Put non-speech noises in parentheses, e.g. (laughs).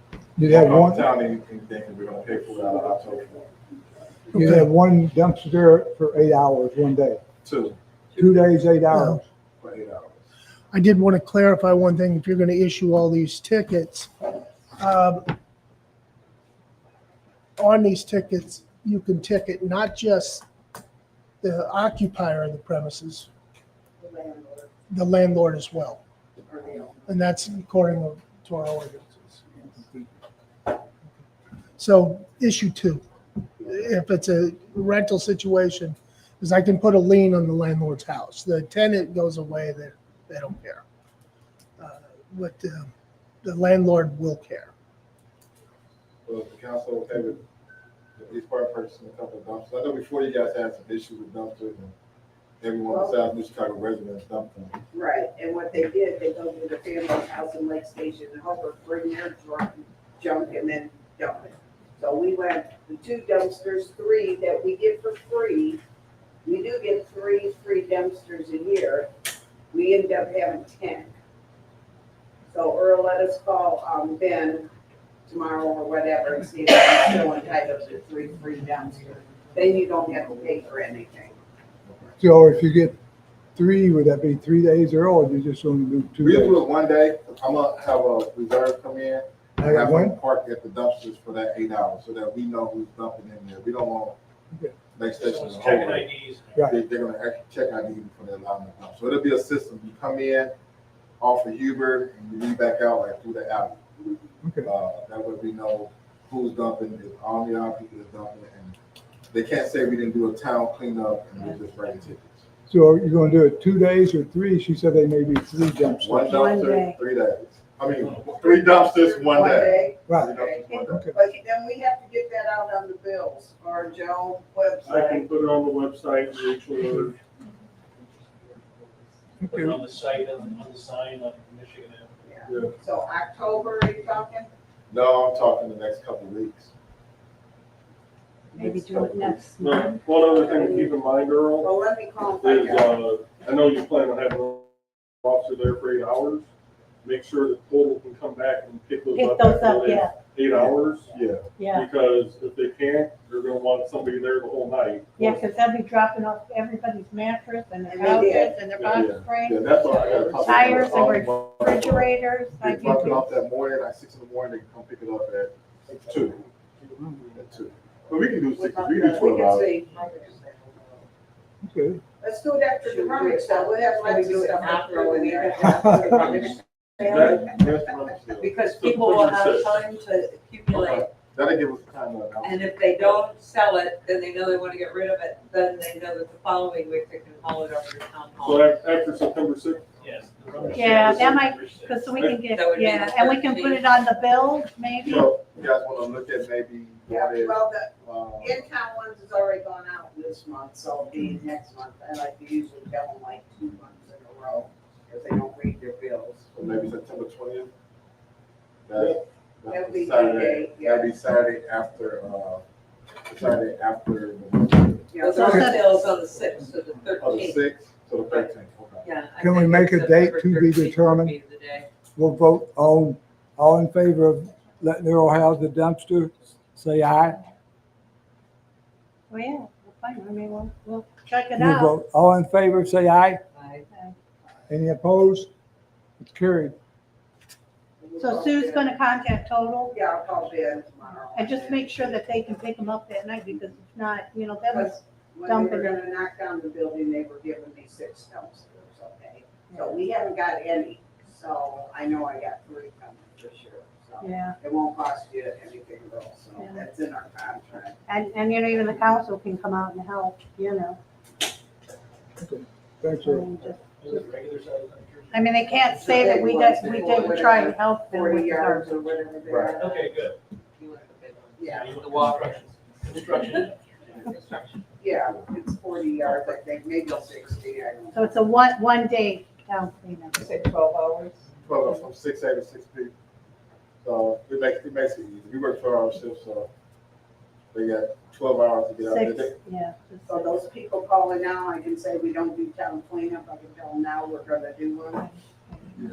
You have Don't one, tell me anything, we're gonna pay for it out of our total. you have one dumpster there for eight hours one day, Two, two days, eight hours. for eight hours. I did want to clarify one thing, if you're going to issue all these tickets. um, On these tickets, you can ticket not just the occupier of the premises, the landlord as well. And that's according to our ordinances. So issue two, if it's a rental situation, is I can put a lien on the landlord's house. The tenant goes away, they they don't care. Uh, But uh, the landlord will care. Well, if the council okay with at least part purchasing a couple of dumpsters. I know before you guys had some issues with dumpsters and everyone in South New Chicago residents dumped them. Right, and what they did, they go to the family's house in Lake Station and Hooper, bring their drunk junk and then dump it. So we went, the two dumpsters, three that we get for free, we do get three free dumpsters a year, we end up having ten. So Earl, let us call, um, Ben tomorrow or whatever and see if he's still entitled to three free dumpsters. Then you don't have to pay for anything. So if you get three, would that be three days or all, you just only do two We'll do days? it one day. I'm gonna have a reserve come in I have got them one, park at the dumpsters for that eight hours, so that we know who's dumping in there. We don't want Okay. next station. Someone's to checking hold it. IDs. Right. They, they're gonna actually check ID before they allow them to dump. So it'll be a system. You come in, off of Huber, and you leave back out like through the alley. okay, Uh, that way we know who's dumping, if all the other people is dumping, and they can't say we didn't do a town cleanup and we're just writing tickets. so are you gonna do it two days or three? She said they may be three One dumpsters. dumpster, three days. I mean, three dumpsters, one day. Three Right, dumpsters, one day. okay, But then we have to get that out on the bills or Joe I website. can put it on the website, Rachel, Put it on the site, on on the sign on Michigan Avenue. Yeah. or, yeah. So October, are you talking? No, I'm talking the next couple of weeks. Maybe do it couple of weeks. next month. Now, one other thing to keep in mind, Earl, Well, let me Oh, call is, my guy. uh, I know you plan on having an officer there for eight hours. Make sure that total can come back and pick those Pick up. those after up, they- yeah, Eight hours, Yeah, yeah. because if they can't, they're gonna want somebody there the whole night. Yeah, because they'll be dropping off everybody's mattress and their And they did. houses and their box yeah, springs, that's all I gotta talk about. Tires and All month. refrigerators, They like you drop it do. off that morning, like six in the morning, they can come pick it up at two. At two. But we can do We six, we can do twelve can hours. see. okay. Let's do it after the rummage sale. We'll have lots of stuff to throw in there. (laughs) That- that's what I'm saying. Because So people will purchase it. have time to accumulate, Okay. That'll give us time to announce. and if they don't sell it, then they know they wanna get rid of it, then they know that the following week they can haul it over to town So hall. af- after September sixth, Yes. Yeah, that might- Because we can get, That would be yeah, the and we can put it on the bills, maybe. So you guys wanna look at maybe Yeah, what is, well, the um, in-town ones has already gone out this month, so it'll be next month. I like to usually tell them like two months in a row if they don't read their bills. maybe September twentieth? That'd Saturday, be Monday, yeah. that'd be Saturday after, uh, Saturday after Yeah, Those so- are sales on the sixth to the Oh, the thirteenth, sixth to the thirteenth, okay. yeah. I Can we think make a date to September be 13th would determined? be the day. We'll vote on, all in favor of letting Earl house the dumpster, say aye. Well, yeah, well, fine, I mean, we'll, we'll check it We'll out. vote, all in favor, say aye. Bye. Any opposed? It's carried. So Sue's gonna contact Total Yeah, I'll call Ben tomorrow. and just make sure that they can pick them up that night because if not, you know, that was, Because When they were gonna knock down the building, they were giving me six dumpsters, okay? So we haven't got any, so I know I got three coming for sure, so. yeah. It won't cost you anything though, so Yeah. that's in our contract. And, and you know, even the council can come out and help, you know. Thanks, I Earl. mean, just- Is it regular size dumpsters? I mean, they can't say that we didn't, we didn't try to help them Forty with our yards or whatever they Right. are. Okay, good. Yeah, The wall. Construction. yeah, it's forty yards, I think, maybe sixty, I don't know. So it's a one, one day town cleanup. Is it twelve hours? Well, from six A to six P. So it makes, it makes it easy. We work twelve hour shifts, so they got twelve hours to get out Six, there. yeah. just So those people calling now, I can say we don't do town cleanup, I can tell them now we're gonna do one.